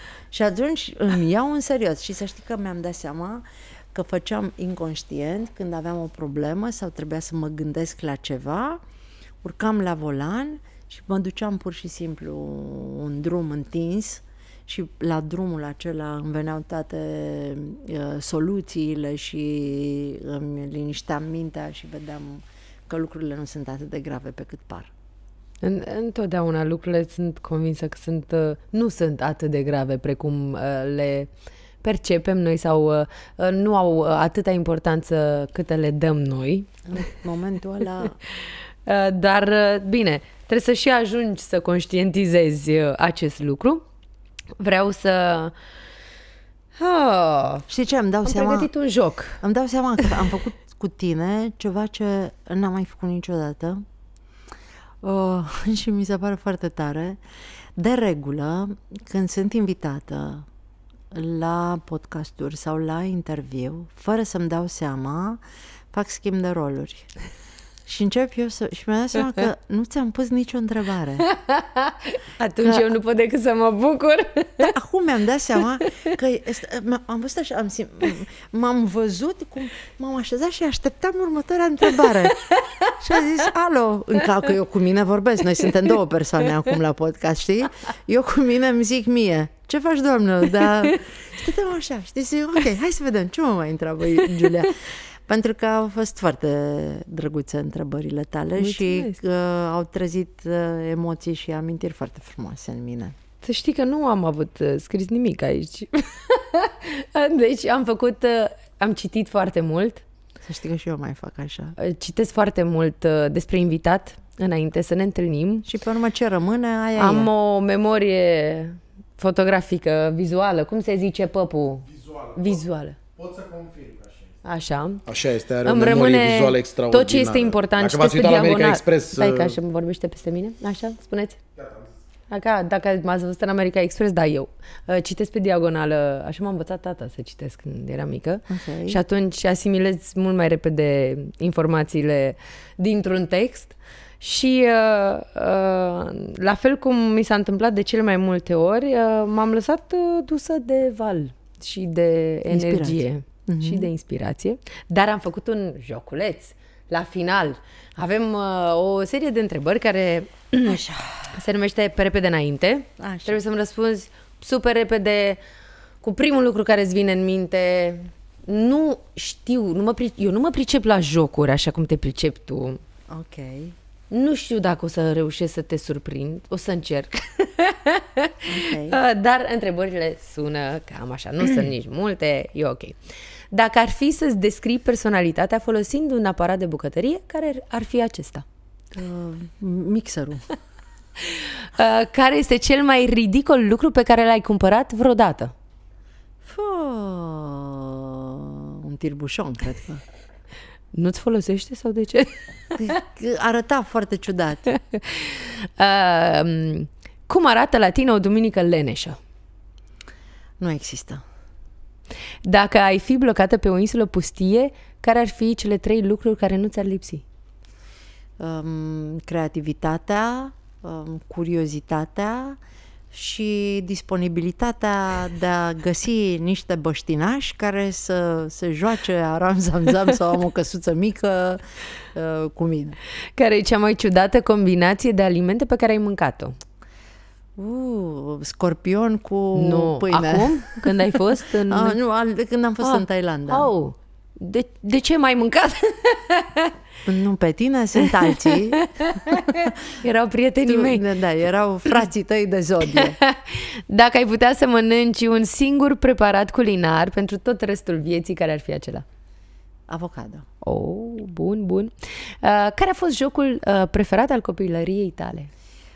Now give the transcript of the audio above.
Și atunci îmi iau în serios. Și să știi că mi-am dat seama că făceam inconștient când aveam o problemă sau trebuia să mă gândesc la ceva, urcam la volan și mă duceam pur și simplu un drum întins și la drumul acela îmi veneau toate uh, soluțiile și îmi linișteam mintea și vedeam că lucrurile nu sunt atât de grave pe cât par. În, întotdeauna lucrurile sunt convinsă că sunt, uh, nu sunt atât de grave precum uh, le percepem noi sau uh, uh, nu au uh, atâta importanță câte le dăm noi. În momentul ăla Uh, Dar, uh, bine, trebuie să și ajungi să conștientizezi uh, acest lucru. Vreau să... Ah, Știi ce, îmi dau am seama, pregătit un joc. îmi dau seama că am făcut cu tine ceva ce n-am mai făcut niciodată uh, și mi se pare foarte tare. De regulă, când sunt invitată la podcasturi sau la interviu, fără să-mi dau seama, fac schimb de roluri. Și încep eu să... Și mi-am dat seama că nu ți-am pus nicio întrebare. Atunci Că- eu nu pot decât să mă bucur. Da, acum mi-am dat seama că este, m- am văzut așa, am sim, m-am văzut cum m-am așezat și așteptam următoarea întrebare. Și a zis, alo, în ca că eu cu mine vorbesc, noi suntem două persoane acum la podcast, știi? Eu cu mine îmi zic mie, ce faci, doamnă? Dar stăteam așa, știi, zic, ok, hai să vedem, ce mă mai întreabă Giulia? Pentru că au fost foarte drăguțe întrebările tale Mulțumesc. și uh, au trezit uh, emoții și amintiri foarte frumoase în mine. Să știi că nu am avut uh, scris nimic aici. deci am făcut, uh, am citit foarte mult, Să știi că și eu mai fac așa. uh, citesc foarte mult uh, despre invitat înainte să ne întâlnim. Și pe urmă ce rămâne, aia Am e. o memorie fotografică, vizuală, cum se zice păpu? Vizuală. Vizuală. Pot să confirm că așa Așa. Așa este, are Îmi o memorie rămâne vizuală extraordinară. tot ce este important. Dacă citesc v-ați pe uitat la America diagonal. Express... Stai că uh, așa vorbește peste mine. Așa, spuneți. Dacă, dacă m-ați văzut în America Express, da, eu. Uh, Citesc pe diagonală, așa m-a învățat tata să citesc când eram mică. Ok. Și atunci asimilez mult mai repede informațiile dintr-un text. Și uh, uh, la fel cum mi s-a întâmplat de cele mai multe ori, uh, m-am lăsat uh, dusă de val și de energie Inspirație. Și de inspirație. Dar am făcut un joculeț la final. Avem uh, o serie de întrebări care Așa. se numește Pe repede înainte. Așa. Trebuie să-mi răspunzi super repede cu primul lucru care îți vine în minte. Nu știu, nu mă, pri- eu nu mă pricep la jocuri așa cum te pricepi tu. Ok. Nu știu dacă o să reușesc să te surprind, o să încerc. Ok. Dar întrebările sună cam așa, nu sunt nici multe, e ok. Dacă ar fi să-ți descrii personalitatea folosind un aparat de bucătărie, care ar fi acesta? Uh, mixerul. Uh, Care este cel mai ridicol lucru pe care l-ai cumpărat vreodată? Fă, un tirbușon, cred că. Nu-ți folosește sau de ce? Arăta foarte ciudat. Uh, cum arată la tine o duminică leneșă? Nu există. Dacă ai fi blocată pe o insulă pustie, care ar fi cele trei lucruri care nu ți-ar lipsi? Um, creativitatea, um, curiozitatea și disponibilitatea de a găsi niște băștinași care să se joace aram zam zam sau am o căsuță mică uh, cu mine. Care e cea mai ciudată combinație de alimente pe care ai mâncat-o? Uh, scorpion cu nu, pâine. acum? Când ai fost în... Ah, nu, al, de când am fost Ah, în Thailanda. Au, de, de ce mai mâncat? Nu pe tine, sunt alții. Erau prietenii mei. Da, da, erau frații tăi de zodie. Dacă ai putea să mănânci un singur preparat culinar pentru tot restul vieții, care ar fi acela? Avocado. Oh, bun, bun. Uh, care a fost jocul uh, preferat al copilăriei tale?